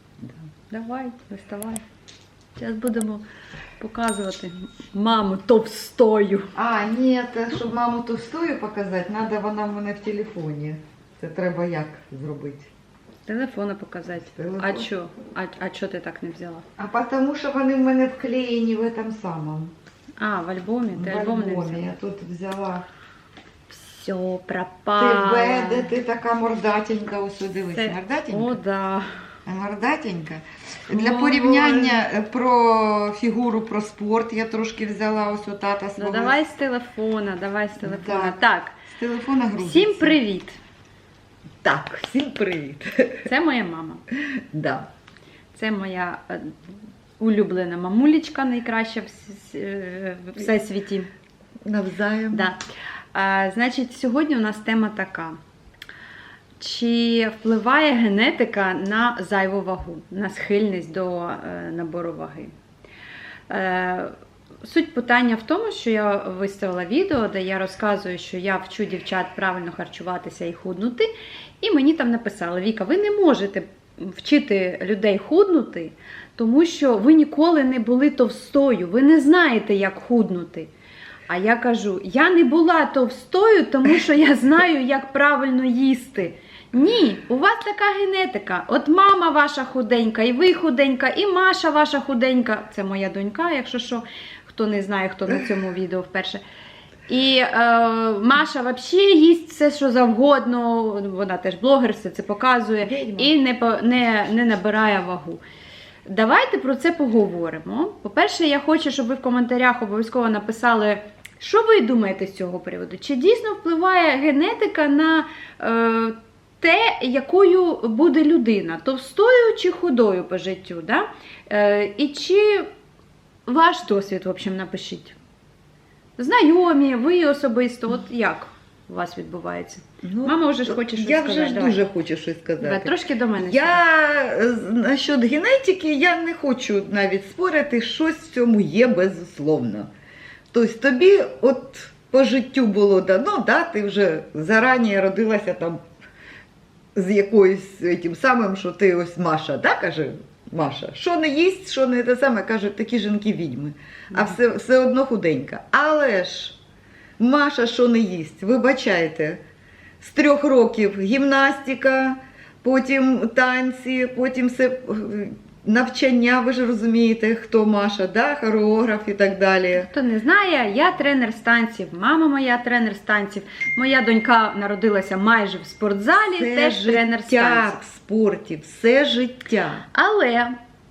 Да. Давай, доставай. Зараз будемо показувати маму товстою. А, ні, те, щоб маму товстою показати, треба вона в мене в телефоні. Це треба як зробити? Телефона показати. Телефон. А чо? А, а чо ти так не взяла? А тому що вони в мене вклеєні в этом самому. А, в альбомі? Ти в альбом не альбомі. взяла? Я тут взяла Все, пропало. тебе, де ти така мордатенька, ось дивись, Це- мордатенька. О, да. Мордатенька. Для порівняння е, про фігуру, про спорт я трошки взяла ось у тата Ну давай з телефона, давай з телефона. Так. Так, З телефона грузиться. всім привіт. Так, всім привіт. Це моя мама. Да. Це моя е, улюблена мамулечка, найкраща в е, в всесвіті. Навзаєм. Да. Значить, сьогодні у нас тема така. Чи впливає генетика на зайву вагу, на схильність до е, набору ваги? Е, суть питання в тому, що я виставила відео, де я розказую, що я вчу дівчат правильно харчуватися і худнути. І мені там написали: Віка, ви не можете вчити людей худнути, тому що ви ніколи не були товстою, ви не знаєте, як худнути. А я кажу: я не була товстою, тому що я знаю, як правильно їсти. Ні, у вас така генетика. От мама ваша худенька, і ви худенька, і Маша ваша худенька. Це моя донька, якщо що, хто не знає, хто на цьому відео вперше. І е, Маша взагалі їсть все, що завгодно. Вона теж блогер, все це показує Відьма. і не, не, не набирає вагу. Давайте про це поговоримо. По-перше, я хочу, щоб ви в коментарях обов'язково написали, що ви думаєте з цього приводу. Чи дійсно впливає генетика на е, те, якою буде людина, товстою чи худою по життю? Да? Е, і чи ваш досвід, в общем, напишіть. Знайомі, ви особисто, от як у вас відбувається? Ну, Мама вже ж хоче щось я сказати. вже ж давай. дуже хочу щось сказати. Давай, трошки до мене. Я насчет генетики я не хочу навіть спорити, щось в цьому є безусловно. Тобто тобі от по життю було дано, да, ти вже зарані родилася там з якоюсь тим самим, що ти ось Маша, да, каже Маша, що не їсть, що не те саме, кажуть, такі жінки відьми, а все, все одно худенька. Але ж Маша, що не їсть, вибачайте, з трьох років гімнастика, потім танці, потім все навчання, ви ж розумієте, хто Маша, да? хореограф і так далі. Хто не знає, я тренер з танців, мама моя тренер з танців. Моя донька народилася майже в спортзалі, теж тренер з життя танців. в спорті, все життя. Але